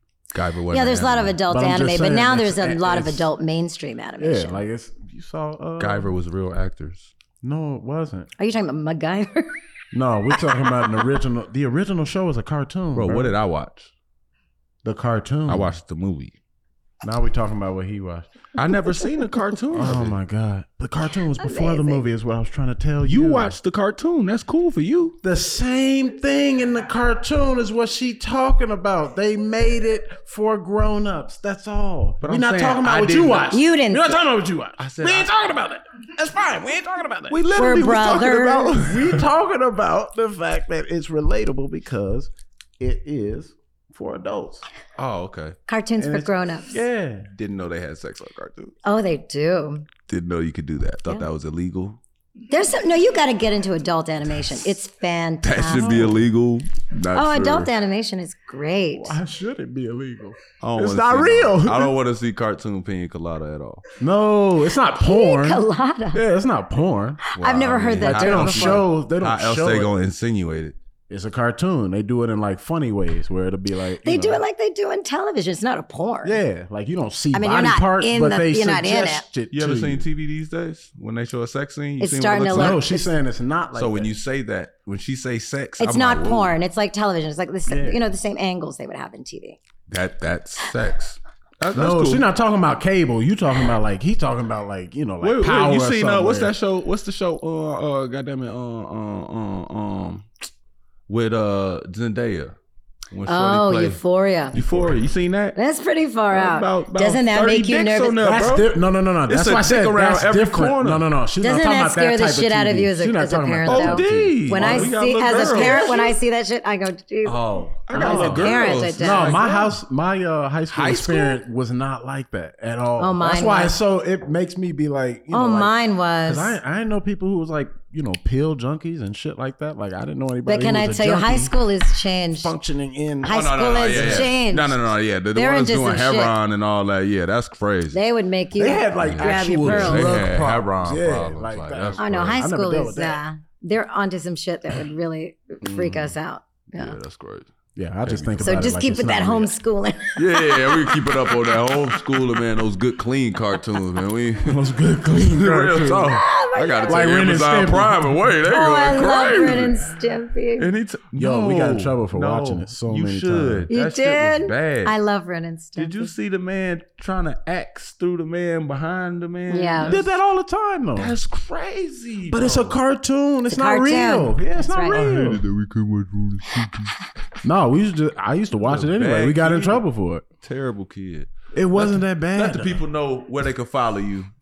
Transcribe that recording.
Guyver wasn't. yeah, there's a an lot of anime. adult But I'm just anime, but saying, now it's- there's a lot of it's- adult mainstream animation. Yeah, like it's you saw. Uh, Guyver was real actors. No, it wasn't. Are you talking about MacGyver? No, we're talking about an original. The original show was a cartoon, Bro, what did I watch? the cartoon? I Mm. watched the movie. Now we're talking about what he watched. I never seen a cartoon. of Oh Um, it. my god, the cartoon was before the Amazing. movie. Is what I was trying to tell you. You watched the cartoon. That's cool for you. the same thing in the cartoon is what she talking about. They made it for grown ups. That's all. But we're I'm not saying talking about I what you didn't- watched. You didn't We're not see it. talking about what you watched. I said we I- ain't talking about it. That's fine. We ain't talking about that. We We're literally was talking brothers. about. we talking about the fact that it's relatable because it is for adults. Oh, okay. cartoons And for it's- grown-ups. Yeah. Didn't know they had sex on cartoons. Oh, they do. Didn't know you could do that. Thought Yeah. that was illegal. There's some, no, you got to get into adult animation. It's That fantastic. should be illegal. Not oh, sure. adult animation is great. Why should it be illegal? I don't It's wanna not see- real. I don't want to see cartoon pina colada at all. No, it's not porn. Colada. Yeah, it's not porn. I've never heard that Like they don't before. show. They How don't else show. they it. gonna insinuate it? It's a cartoon. They do it in like funny ways where it'll be like They you do know, it like they do in television. It's not a porn. yeah, like you don't see I mean, you're body not parts, in but the- they you're not in suggest it. You to ever seen TV these days when they show a sex scene? You It's seen what starting to looks look- like? No, she's saying it's not like. so when that. you say that, when she say sex, It's I'm not like, whoa, porn. It's like television. It's like the sa- Yeah. you know the same angles they would have in TV. That that's sex. That- that's no, cool. she's not talking about cable. You talking about like he talking about like you know like Wait, wait, power. you or seen uh, what's somewhere. that show? What's the show? Uh, uh goddamn it, uh, uh, uh, um, with uh Zendaya. When Shorty Oh, play- Euphoria. Euphoria. You seen that? That's pretty far out. About- about Doesn't that 30 make you dicks nervous? on there, That's bro. di- no, no, no, no. That's a why I said dick around that's every different. corner. No, no, no. She's Doesn't not talking that about scare that the type shit of out of TV. you as a- She's not as a talking about parent, that though? type of TV. OD. When Oh, I we got see little as a girls. parent, when I see that shit, I go, "Geez." Oh, I As got a little parent, girls. I did. No, Yeah. my house, my uh, high school High school? experience was not like that at all. Oh, That's mine why. was. it's So it makes me be like, you oh, know, like, mine was. Cause I I didn't know people who was like you know pill junkies and shit like that. Like I didn't know anybody. but can who I was tell a you, junkie high school is changed. functioning in? High Oh, No, school no, no, has yeah, yeah. changed. No, no, no, yeah. The, the They're one that's into doing some shit. Hebron and all that, yeah, that's crazy. They would make you. They had like grab your actual pearls. They drug had problems. Hebron Yeah, problems, like, like, that. that's oh no, I high never school dealt is. with that. Uh, they're onto some shit that would really freak us out. Yeah. yeah, that's crazy. Yeah, I just think So Mm. about just it like keep it's with not that real. homeschooling. Yeah, yeah, we keep it up on that homeschooling, man. Those good, clean cartoons, man. We Those good clean real cartoons. talk. I gotta Like take Ren and Amazon Stimpy. Prime away. They oh, I going love crazy. Ren and Stimpy. Any t- Yo, we got in trouble for watching it so you many should. You that Shit did. was bad. I love Ren and Stimpy. did you see the man trying to axe through the man behind the man? Yeah. Did that all the time though. That's crazy. but it's a bro. cartoon. It's, a not cartoon. real. Yeah, it's That's not right. I real. that we couldn't watch Ren and Stimpy. No, we used to. I used to watch it Little anyway. bad We got in kid. trouble for it. Terrible kid. It wasn't that bad. Let the though. people know where they can follow you.